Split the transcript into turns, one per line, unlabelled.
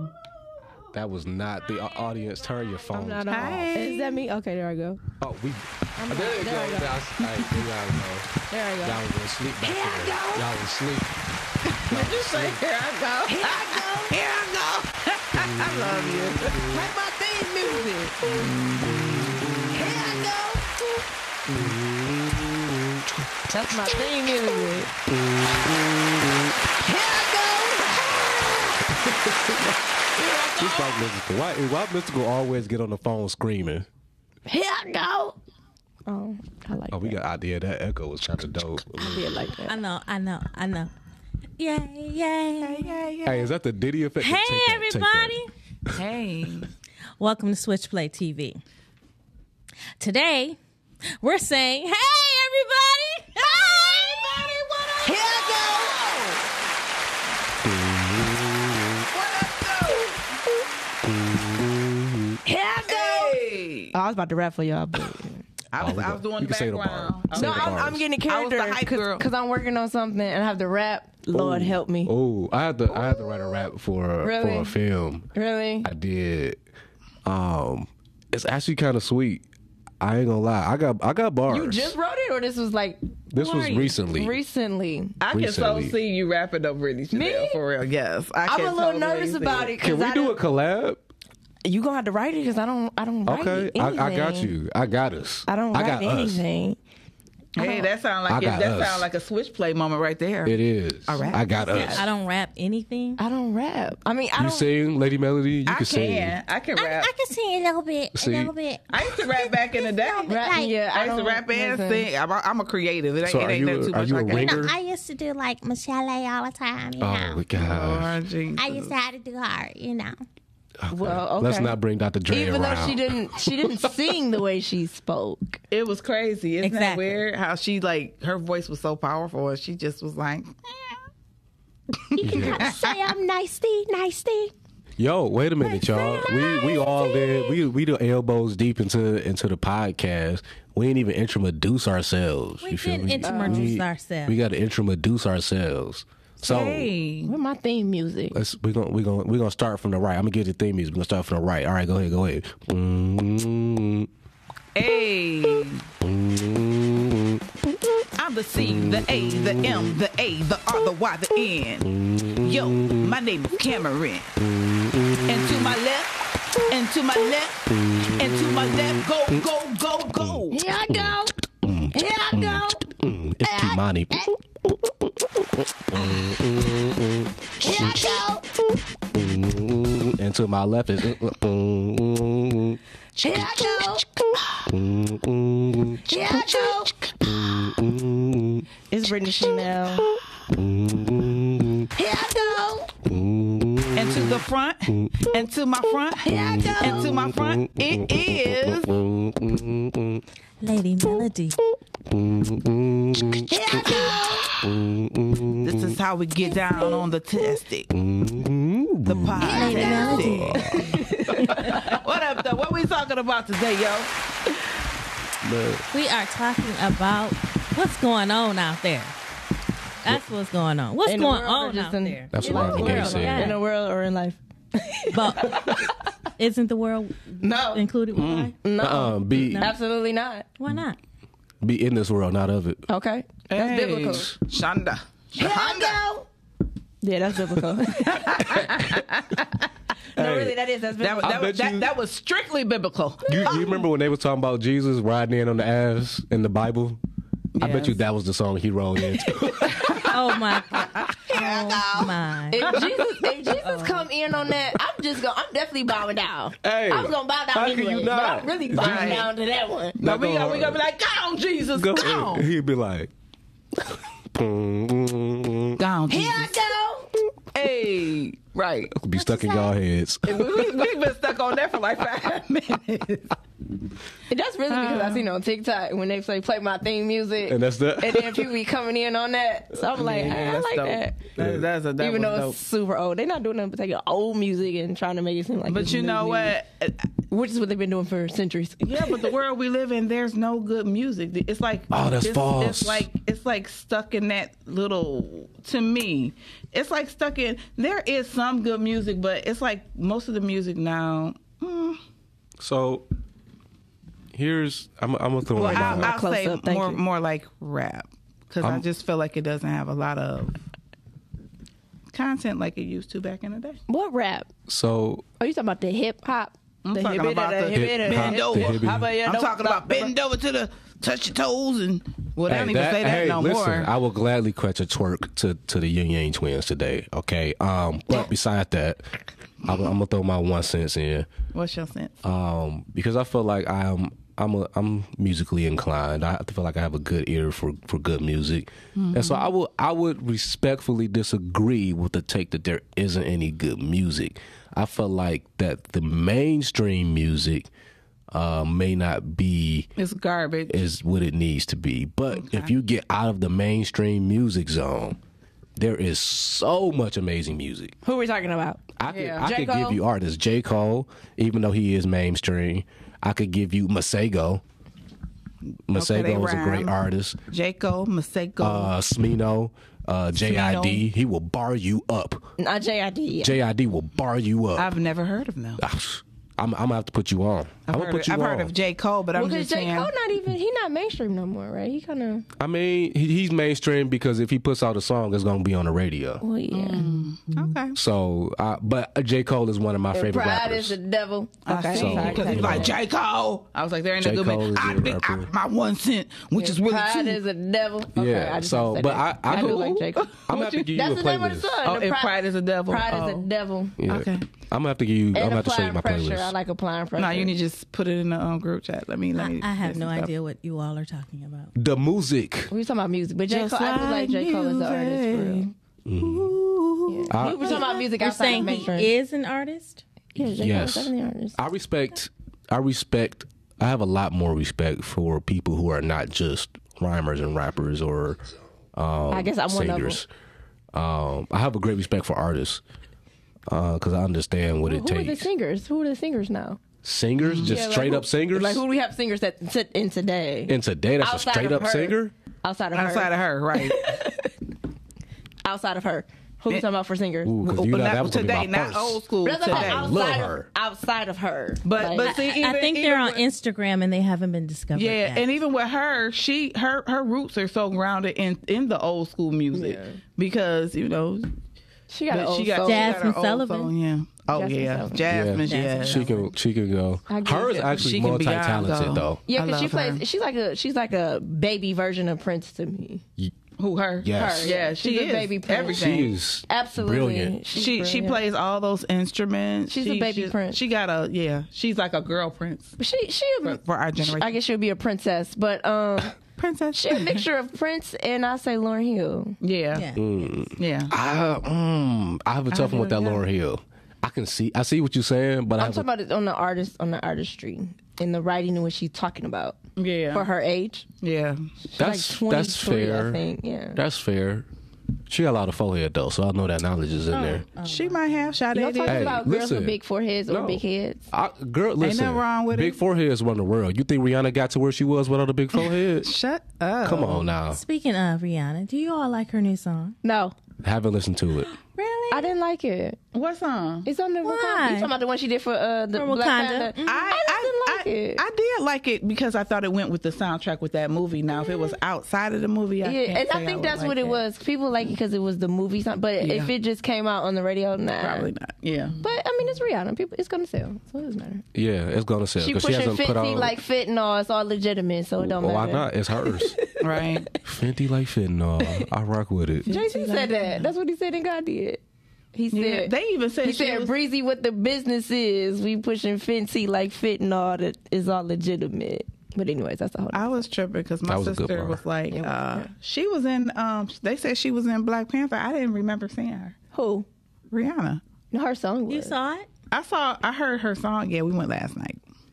That was not the au- audience. Turn your phone.
not on. Is that me? Okay, there I go.
Oh, we. there you go.
there you go.
That's- hey, you gotta know.
There I go.
Y'all was asleep back there. Y'all was asleep. Y'all was asleep.
Here I go. Here I go. Here I go.
I love you. Like my theme music. Here I go.
That's my thing, isn't it?
Here I
Just like mystical. Why, why mystical always get on the phone screaming?
go. Here I go.
Um, I like
Oh, we got idea that echo was kind of dope.
that. Yeah, like that.
I know, I know, I know. Yay, yay.
Hey, is that the Diddy effect?
Hey,
Take that, take that.
everybody.
Hey.
Welcome to Switchblade TV. Today, we're saying, hey, everybody. Hey, everybody. What
Here
up?
I go. What up, though? Here I go.
Oh, I was about to rap for y'all, but
I was,
we
I
got-
was doing
you
the
can say the bar.
background.
You can say
no,
the
I'm,
bars.
I'm getting a
I was
character
the hype girl.
because I'm working on something and I have to rap. Lord help me.
Oh, I had to I had to write a rap for a,
Really?
for a film.
Really?
I did. Um, it's actually kind of sweet. I ain't gonna lie. I got I got bars.
You just wrote it, or this was like
this was recently.
recently?
I can so
Recently.
see you rapping over Britney
Me?
Chanel for real. Yes, I
I'm
can
a little
totally
nervous
see
about it. 'cause
Can we
I
do a
didn't-
collab?
You gonna have to write it because I don't. I don't. Write
Okay, I, I got
anything.
you. I got us.
I don't
I
write
got us.
anything.
Hey, that sound like
I got
that
us.
sound like a switch play moment right there.
It is. All
right.
I got us.
I don't rap anything.
I don't rap. I mean, I
You
don't.
sing, Lady Melody. You
I
can sing.
can, I can
I,
rap.
I can sing a little bit.
See.
a little bit.
I used to rap back in the day.
rap,
like,
yeah,
I used to
don't
rap and
listen.
sing. I'm a, I'm a creative. It ain't,
So
it
are
ain't
you
nothing
a-
too
are
much
you a
like
ringer?
that.
No, I used to do like Michelle all the time, you
Oh
know.
my gosh.
Lord Jesus.
I used to have to do her, you know.
Well, Oh, okay.
Let's not bring Dr. Dre
Even
around.
though she didn't, she dn't sing the way she spoke.
It was crazy. Isn't that
Exactly.
weird? How she like her voice was so powerful and she just was like,
You can kind of say I'm nice D, nice D.
Yo, wait a minute, y'all. We we all in. We we the elbows deep into into the podcast. We ain't even introduce ourselves.
We
you feel
didn't
me?
introduce ourselves.
We got to introduce ourselves. So
"Hey,
Where my theme music?
let's we gonna we gonna we gonna start from the right. I'm gonna get the theme music. We gonna start from the right. All right, go ahead, go ahead. Mm,
hey."
mm,
I'm the C, the A, the M, the A, the R, the Y, the N. Yo, my name is Cameron. And to my left, and to my left, and to my left, go, go, go, go.
Here I go. Here I go.
mm. It's Kimani.
Here I go.
Mm, And to my left is. mm,
Here I
mm, mm,
go. Here I go.
mm,
It's Britney Chanel.
mm,
Here I go.
mm.
And to the front, and to my front, and to my front, it is.
Lady Melody.
Here I go.
This is how we get down on the testing. The podcast. what up, though? What we talking about today, yo?
We are talking about what's going on out there. That's what's going on. What's
In the
going
world or
on
just
out
in-
there?
That's
In
what
the
Marvin Gaye
world,
said.
yeah.
In the world or in life?
But isn't the world
No.
included? Why?
No.
Uh-uh, be
Absolutely not.
Why not?
be in this world, not of it.
Okay. That's
Hey,
biblical.
Shonda. Shonda.
Yeah, that's biblical. no,
Hey.
really, that is. That's
That
biblical.
was,
I
that, was,
bet you-
that, that was strictly biblical.
You, you remember when they were talking about Jesus riding in on the ass in the Bible? I bet you
Yes.
that was the song he rolled into.
Oh my god. Oh my.
if Jesus, if Jesus
Uh-huh.
come in on that, I'm just gonna, I'm definitely bowing down.
Hey,
I was gonna bow
how
down
can you
anyway, but
not?
I'm really bowing
Right.
down to that one.
But we gonna, we gonna be like, go on, Jesus, go,
Go-
on.
He'd be like,
Go on,
Here
Jesus.
I go.
Hey. Right.
Be stuck in y'all heads.
we, we've been stuck on that for like five minutes.
That's really because I seen on TikTok when they play, play my theme music.
Ah. And that's that.
And then people be coming in on that. So I'm like,
Yeah,
I
that's
like
dope.
that.
That- That's a, that
Even
was
though
dope.
it's super old, they're not doing nothing but taking old music and trying to make it seem like.
But
it's
you
new
know
music,
what?
Which is what they've been doing for centuries.
Yeah, but the world we live in, there's no good music. It's like
Oh, that's
it's,
false.
It's like it's like stuck in that little. To me, it's like stuck in. There is some good music, but it's like most of the music now. hmm,
So here's I'm I'm gonna throw
Well,
in
I'll,
my
I'll
Close
say
up, thank
more
you.
more like rap because I
I'm-
just feel like it doesn't have a lot of content like it used to back in the day.
What rap?
so
Are you talking about the hip hop? The
talking
hibbity,
about the
hibbity,
hip hop,
hibbity.
the hibbity.
How about you
I'm
know-
talking about bend over to the touch your toes and well, they
Hey,
don't even
that-
say that
hey,
no
listen,
more.
I will gladly catch a twerk to, to the Yin Yang twins today. Okay. Um, but beside that, I'm, I'm gonna throw my one cents in.
What's your sense?
Um, because I feel like I'm I'm a, I'm musically inclined. I feel like I have a good ear for, for good music, and so I
Mm-hmm.
will I would respectfully disagree with the take that there isn't any good music. I feel like that the mainstream music uh, may not be
it's garbage.
is what it needs to be. But if you get out of the mainstream music zone, there is so much amazing music.
Who are we talking about?
I could,
Yeah.
I
J.
could
Cole?
give you artists. J. Cole, even though he is mainstream, I could give you Masego. Masego
they
is a great
rhyme.
artist.
Jaco, Maseko.
Uh, Smino, uh, JID, he will bar you up.
Not JID.
E.
JID will bar you up.
I've never heard of them.
I'm, I'm gonna have to put you on.
I've,
I'm gonna
heard,
put
of,
you
I've
on.
heard of J. Cole, but I'm
Because
just
J.
saying.
Cole oh, not even he not mainstream no more, right? He kind of
I mean, he, he's mainstream because if he puts out a song, it's gonna be on the radio.
well, yeah.
Mm. Okay.
So, I, but uh, J. Cole is one of my favorite
Pride
rappers.
is the devil.
Okay.
So,
Because
you
he's
know.
like, J. Cole. I was like, there ain't
J.
a good
Cole is
man. I
a
think I,
rapper.
my one cent, which is really
Pride
two.
is the devil.
Yeah,
I just
so,
said
but
that.
I- I
do
could-
like J. Cole.
I'm gonna have to give
That's
you a
the name of
playlist.
the song.
Oh,
the
and Pride is a devil.
Pride is
Oh.
a devil.
Yeah.
Okay.
I'm gonna have to give you. I'm
And
gonna have to show you
applying
my
pressure.
playlist.
I like applying pressure.
No, you need to just put it in the um, group chat. Let me, let me.
I have
this
no
is up.
idea what you all are talking about.
the music.
We were talking about music, but J.
Just
Cole, I do like J.
like
Cole as an artist. For real.
music. Ooh.
I-
we were talking about music
You're
outside
saying
of mainstream.
he is an artist?
yeah, J. Cole
Yes.
is definitely an artist.
I respect. I respect. I have a lot more respect for people who are not just rhymers and rappers or um,
I guess I'm one of
singers. Um, I have a great respect for artists because I understand what it
Who are the
takes.
singers? Who are the singers now?
singers, just
Yeah, like
straight
who-
up singers.
Like who do we have singers that sit in today?
and today, that's a
Outside of
straight up
her.
singer.
outside of
Outside
her.
of her, right.
outside of her. Who we
It-
talking about for singers?
Ooh, 'cause
Well,
you know
not
that was gonna be
today,
my
not
first.
old school.
But that's
Today.
what I'm
I
saying,
love
outside
her.
Of, outside of her.
But- but see-
I, I
Even-
think they're
even
on
with-
Instagram and they haven't been discovered.
Yeah,
yet.
and e- even with her, she her her roots are so grounded in in the old school music
Yeah.
because you know
she got an
but
old
she got
soul.
she got her
Jasmine
old
Sullivan.
soul, yeah. Oh
Jasmine
yeah,
Sullivan.
Jasmine.
Yeah.
Yeah,
She can. She can go.
I get
Her is
it.
actually
She can be
multi talented
Yongo.
though.
yeah,
I
because she
love
plays.
her.
She's like a she's like a baby version of Prince to me.
Who her?
Yes.
Her, yeah. She
She's a
is
baby prince.
everything.
She is
Absolutely,
brilliant.
She's
she she
brilliant.
plays all those instruments.
She's a
She-
baby
she-
prince.
She got a yeah. She's like a girl prince
But She she.
for, for our generation.
I guess she'll be a princess, but um,
princess.
she a mixture of Prince and I say Lauren Hill.
yeah, yeah.
Yeah.
I mm, I have a tough one with that Lauren Hill. I can see I see what you're saying, but I
I'm
have
talking
a,
about it on the artist on the artistry in the writing and what she's talking about
Yeah.
for her age.
Yeah.
She's
that's
like
that's
23, I
fair.
think. Yeah.
That's fair. She got a lot of forehead though, so I know that knowledge is in
Oh,
there.
She might have shot
Y'all talking
Hey,
about girls
listen.
with big foreheads or
No.
big heads?
I, girl, listen.
nothing wrong with
big
it.
foreheads run the world. You think Rihanna got to where she was without a big forehead?
Shut up.
Come on now.
Speaking of Rihanna, do you all like her new song?
No,
Haven't listened to it.
Really?
I didn't like it.
What song?
It's on the Wakanda.
Why?
You talking about the one she did for uh, the
From
Black
Wakanda.
Panther?
Mhm.
Mm-hmm.
I, just didn't like it.
I did like it because I thought it went with the soundtrack with that movie. Now, if it was outside of the movie, I
Mm-hmm. yeah,
can't
and
say
I think
would
that's
like
what it
that.
was. People like it because it was the movie. Song, but if it just came out on the radio, nah.
Probably not. Yeah,
But I mean, it's Rihanna. People, it's gonna sell, so it doesn't matter.
Yeah, it's gonna sell
She
because she,
pushing
hasn't
fifty
put on. Oh,
like fit and all. It's all legitimate, so it don't
why
matter.
not? It's hers.
right.
Fenty like fentanyl. I rock with it.
Jay Z said that. That's what he said, and God did. He said.
Yeah, they even said
he
she
said,
was-
"Breezy, what the business is? We pushing Fenty like fit and all that is all legitimate." But anyways, that's the whole.
I was tripping because my
That was a good
sister
bar.
was like, uh, she was in. Um, they said she was in Black Panther. I didn't remember seeing her.
Who?
Rihanna.
Her song was.
You saw it?
I saw. I heard her song. Yeah, we went last night.